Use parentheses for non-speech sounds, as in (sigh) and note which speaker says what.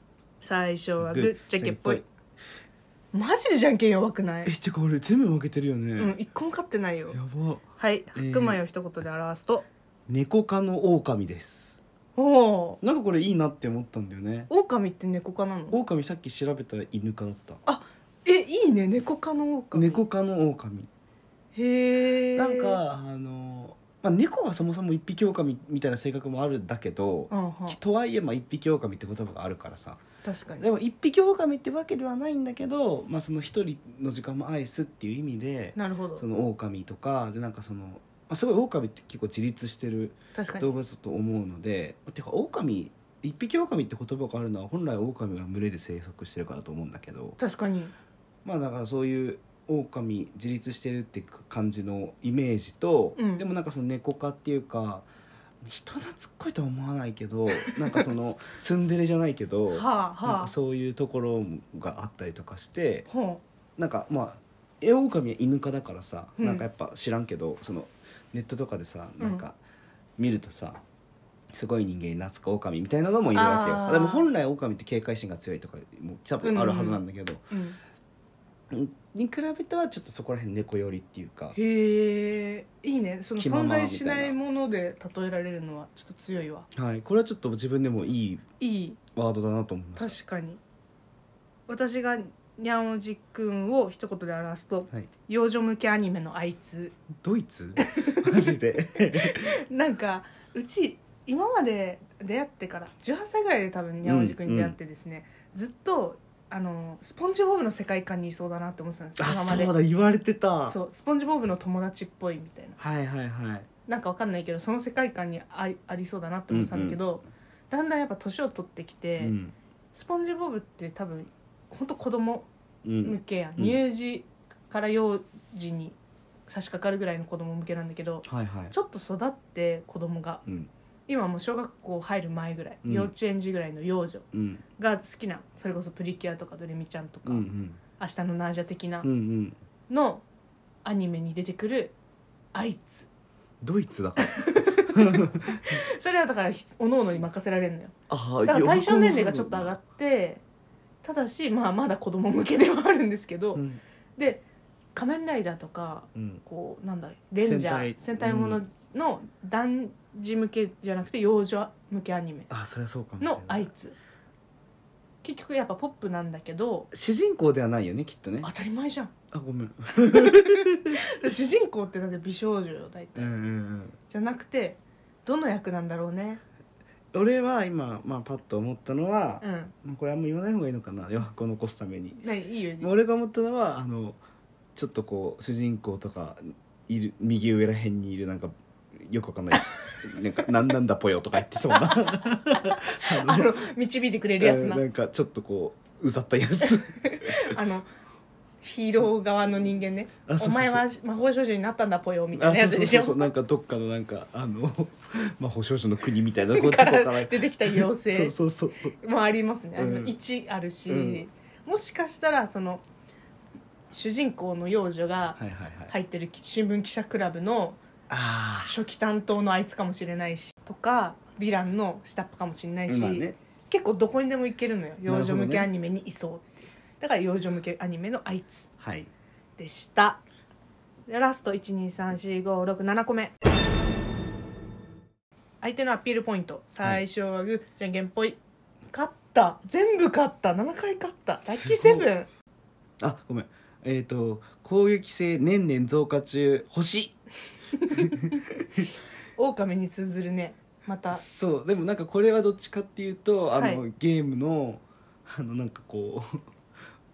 Speaker 1: 最初は
Speaker 2: グ
Speaker 1: グ
Speaker 2: ッ
Speaker 1: ッチェケっぽいマジでじゃんけん弱くない
Speaker 2: えてか俺全部負けてるよね、
Speaker 1: うん一個も勝ってないよ
Speaker 2: やば
Speaker 1: はい
Speaker 2: えー
Speaker 1: 白米を一言で表すと、
Speaker 2: 猫科の狼です
Speaker 1: おお
Speaker 2: なんかこれいいなって思ったんだよね
Speaker 1: 狼って猫科なの
Speaker 2: 狼さっき調べたら犬科だった
Speaker 1: えいいね猫科の狼
Speaker 2: 猫科の狼
Speaker 1: へえ
Speaker 2: なんかあの、まあ、猫がそもそも一匹狼みたいな性格もあるんだけど、
Speaker 1: うんうん
Speaker 2: きとはいえまあ一匹狼って言葉があるからさ
Speaker 1: 確かに
Speaker 2: でも一匹狼ってわけではないんだけど、まあ、その一人の時間も愛すっていう意味で
Speaker 1: なるほど
Speaker 2: その狼とかでなんかその、まあ、すごい狼って結構自立してる
Speaker 1: 確かに
Speaker 2: 動物だと思うのでてか狼一匹狼って言葉があるのは本来狼が群れで生息してるからだと思うんだけど
Speaker 1: 確かに
Speaker 2: まあだからそういう狼自立してるって感じのイメージと、
Speaker 1: うん
Speaker 2: でもなんかその猫科っていうか人懐っこいとは思わないけどなんかそのツンデレじゃないけ
Speaker 1: (laughs)
Speaker 2: ど、
Speaker 1: はあ
Speaker 2: なん
Speaker 1: はあ
Speaker 2: かそういうところがあったりとかして
Speaker 1: ほ
Speaker 2: なんかまあエオオカミは犬科だからさ、
Speaker 1: うん
Speaker 2: なんかやっぱ知らんけどそのネットとかでさなんか見るとさ、すごい人間に懐くオオカミみたいなのもいるわけ
Speaker 1: あ
Speaker 2: よ
Speaker 1: ー
Speaker 2: でも本来オオカミって警戒心が強いとかも多分あるはずなんだけど、
Speaker 1: う、うん、
Speaker 2: に比べてはちょっとそこら辺猫寄りっていうか
Speaker 1: へえいいねその
Speaker 2: 気まま
Speaker 1: 存
Speaker 2: みたいな
Speaker 1: 在しないもので例えられるのはちょっと強いわ
Speaker 2: はいこれはちょっと自分でもいい
Speaker 1: いい
Speaker 2: ワードだなと思いまし
Speaker 1: 確かに私がにゃんおじくんを一言で表すと
Speaker 2: たはい
Speaker 1: 幼女向けアニメのあいつ (laughs)
Speaker 2: ドイツマジで
Speaker 1: なんかうち今まで出会ってから18歳ぐらいで多分にゃんおじくんに出会ってですね、ずっとあのスポンジボブの世界観にいそうだなって思ってたんですよ
Speaker 2: あ
Speaker 1: 今まで
Speaker 2: そうだ言われてた
Speaker 1: そうスポンジボブの友達っぽいみたいな
Speaker 2: はいはいはい
Speaker 1: なんかわかんないけどその世界観にありありそうだなって思ってたんだけど、だんだんやっぱ年を取ってきて、
Speaker 2: うん
Speaker 1: スポンジボブって多分ほんと子供
Speaker 2: う
Speaker 1: 向
Speaker 2: ん
Speaker 1: けやん、
Speaker 2: うん
Speaker 1: 乳児から幼児に差し掛かるぐらいの子供向けなんだけど
Speaker 2: はいはい
Speaker 1: ちょっと育って子供が
Speaker 2: うん
Speaker 1: 今もう小学校入る前ぐらい、
Speaker 2: うん
Speaker 1: 幼稚園児ぐらいの幼女
Speaker 2: うん
Speaker 1: が好きなそれこそプリキュアとかドレミちゃんとか、
Speaker 2: うんうん
Speaker 1: 明日のナージャ的な
Speaker 2: うんうん
Speaker 1: のアニメに出てくるあいつ
Speaker 2: ドイツだから
Speaker 1: それはだからひ各々に任せられるのよ
Speaker 2: ああ
Speaker 1: だから対象年齢がちょっと上がってただし、まあ、まだ子供向けではあるんですけど、
Speaker 2: うん
Speaker 1: で「仮面ライダー」とか
Speaker 2: うん
Speaker 1: こうなんだレンジャー
Speaker 2: 戦
Speaker 1: 戦
Speaker 2: 隊
Speaker 1: 隊ものの男児向けじゃなくて幼女向けアニメ
Speaker 2: あそれはそうかもしれない
Speaker 1: のあいつ結局やっぱポップなんだけど
Speaker 2: 主人公ではないよねきっとね
Speaker 1: 当たり前じゃん
Speaker 2: あごめん
Speaker 1: で主人公ってだって美少女よ大
Speaker 2: う
Speaker 1: 体、
Speaker 2: んうんうん
Speaker 1: じゃなくてどの役なんだろうね
Speaker 2: 俺は今まあパッと思ったのは
Speaker 1: うん
Speaker 2: まあこれあんま言わない方がいいのかな余白を残すために
Speaker 1: 何いいよ
Speaker 2: 俺が思ったのはあのちょっとこう主人公とかいる右上らへんにいるなんかよくわか (laughs) んないなんか「なんなんだぽよ」とか言ってそう
Speaker 1: (laughs)
Speaker 2: な
Speaker 1: あの導いてくれるやつな
Speaker 2: うんなんかちょっとこううざったやつ
Speaker 1: あのヒーロー側の人間ね
Speaker 2: あそうそうそう
Speaker 1: お前は魔法少女になったんだぽよみたいなやつでしょ
Speaker 2: あそうそうそうそうなんかどっかのなんかあの (laughs) 魔法少女の国みたいなこうとこ
Speaker 1: (laughs) か
Speaker 2: からら
Speaker 1: 出てきた妖
Speaker 2: そう
Speaker 1: 精
Speaker 2: そうそうそう
Speaker 1: もありますね、あの
Speaker 2: うん
Speaker 1: 1あるし、
Speaker 2: うん
Speaker 1: もしかしたらその主人公の幼女が
Speaker 2: はいはいはい、
Speaker 1: 入ってる新聞記者クラブの
Speaker 2: あ
Speaker 1: 初期担当のあいつかもしれないしとかヴィランの下っ端かもしれない
Speaker 2: あ
Speaker 1: し、
Speaker 2: まあね
Speaker 1: 結構どこにでも行けるのよ幼
Speaker 2: なるほ
Speaker 1: 女
Speaker 2: どね
Speaker 1: 向けアニメにいそうっていう、だから幼女向けアニメのあいつ
Speaker 2: はい
Speaker 1: でしたでラスト123456個目相手のアピールポイント
Speaker 2: はい
Speaker 1: 最初はグーじゃんけんぽい勝った全部勝った7回勝ったラッキー
Speaker 2: す
Speaker 1: セ
Speaker 2: ごい
Speaker 1: ブン
Speaker 2: あごめんえっ、と攻撃性年々増加中星
Speaker 1: 狼に通ずるねまた
Speaker 2: そうでもなんかこれはどっちかっていうとあの、
Speaker 1: は
Speaker 2: ゲームのあのなんかこう